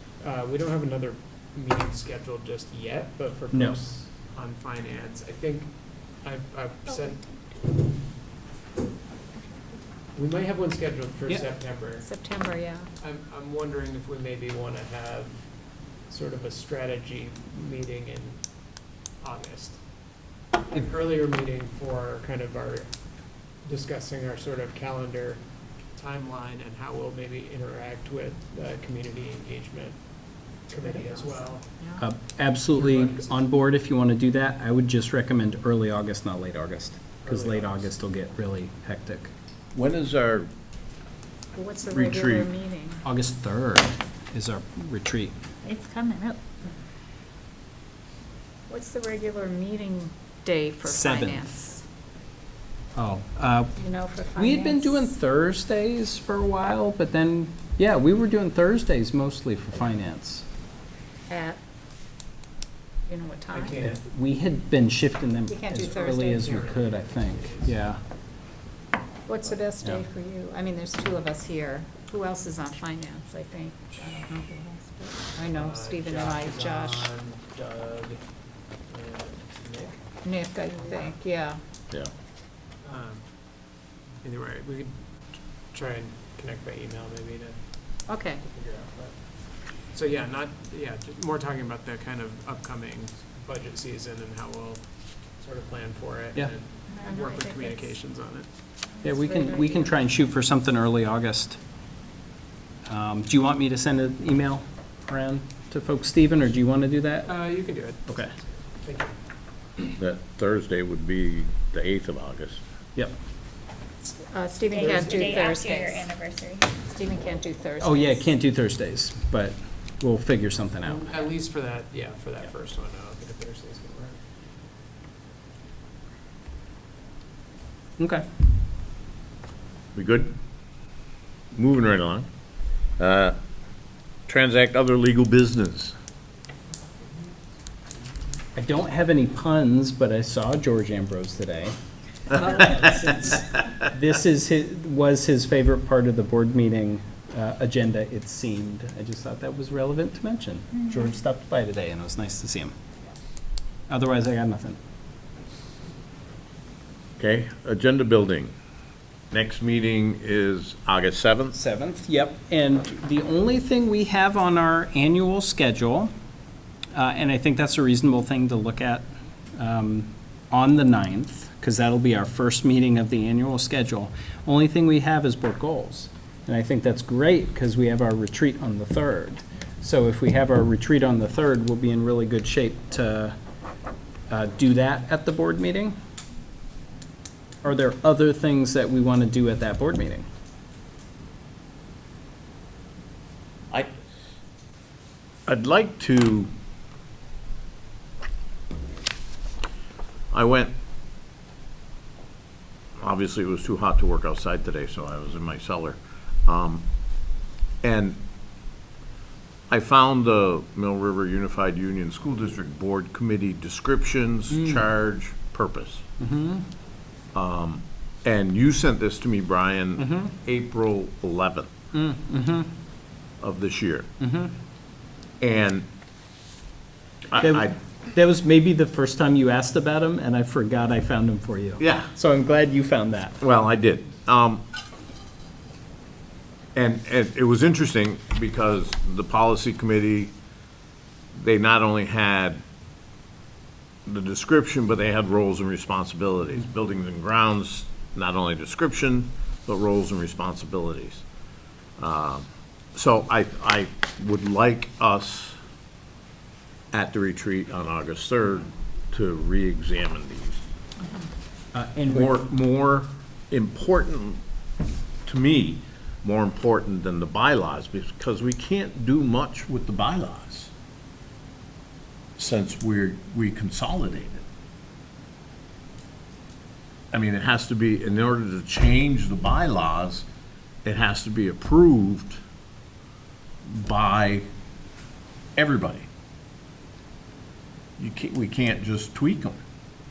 uh, we don't have another meeting scheduled just yet, but for No. folks on finance, I think I've, Oh, I've sent. We might have one scheduled for Yeah. September. September, yeah. I'm, I'm wondering if we maybe want to have sort of a strategy meeting in August. An earlier meeting for kind of our, discussing our sort of calendar timeline and how we'll maybe interact with the community engagement committee as well. Yeah. Uh, Absolutely on board if you want to do that. I would just recommend early August, not late August, because Early late August. August will get really hectic. When is our, But What's the regular Retreat. meeting? August 3rd is our retreat. It's coming up. What's the regular meeting day for Seventh. finance? Oh, uh, You know, for finance? we had been doing Thursdays for a while, but then, yeah, we were doing Thursdays mostly for finance. At, you know what I time? can't, We had been shifting them You can't do as early as we Thursdays. could, I think, yeah. What's the best day Yeah. for you? I mean, there's two of us here. Who else is on finance, I think? I don't know who else, but I know uh, Stephen and I, is Josh, on, Doug, and Nick. Nick, I think, yeah. yeah, Um, Either way, we could try and connect by email maybe to Okay, to figure out, but, so yeah, not, yeah, ju- more talking about the kind of upcoming budget season and how we'll sort of plan for it. Yeah. and- I And know, I work with think it's- communications on it. Yeah, That's we a very can, good we can idea. try and shoot for something early August. Um, Do you want me to send an email around to folks, Stephen, or do you want to do that? Uh, you can do it, Okay. thank you. that Thursday would be the 8th of August. Yep. Uh, Stephen Day- can't do day after your Thursdays. anniversary. Stephen can't do Thursdays. Oh, yeah, can't do Thursdays, but we'll figure something out. At least for that, yeah, for that first one, I don't think a Thursday's gonna work. Okay. We good? Moving right along. Uh, Transact other legal business. I don't have any puns, but I saw George Ambrose today. This is, his was his favorite part of the board meeting uh, agenda, it seemed. I just thought that was relevant to mention. George stopped by today, and it was nice to see him. Otherwise, I got nothing. Okay, agenda building. Next meeting is August 7th. 7th, yep. And the only thing we have on our annual schedule, uh, and I think that's a reasonable thing to look at um, on the 9th, because that'll be our first meeting of the annual schedule, only thing we have is board goals. And I think that's great, because we have our retreat on the 3rd. So if we have our retreat on the 3rd, we'll be in really good shape to uh, do that at the board meeting. Are there other things that we want to do at that board meeting? I, I'd like to, I went, obviously it was too hot to work outside today, so I was in my cellar. Um, And I found the Mill River Unified Union School District Board Committee descriptions, charge, purpose. Um, And you sent this to me, Brian, April 11th of this year. And I, I, That, that was maybe the first time you asked about him, and I forgot I found him for you. Yeah. So I'm glad you found that. well, I did. Um, and, and it was interesting because the policy committee, they not only had the description, but they had roles and responsibilities. Buildings and grounds, not only description, but roles and responsibilities. Um, So I, I would like us at the retreat on August 3rd to re-examine these. Uh, And we- more, more important, to me, more important than the bylaws, because we can't do much with the bylaws since we're, we consolidated. I mean, it has to be, in order to change the bylaws, it has to be approved by everybody. You can't, we can't just tweak them,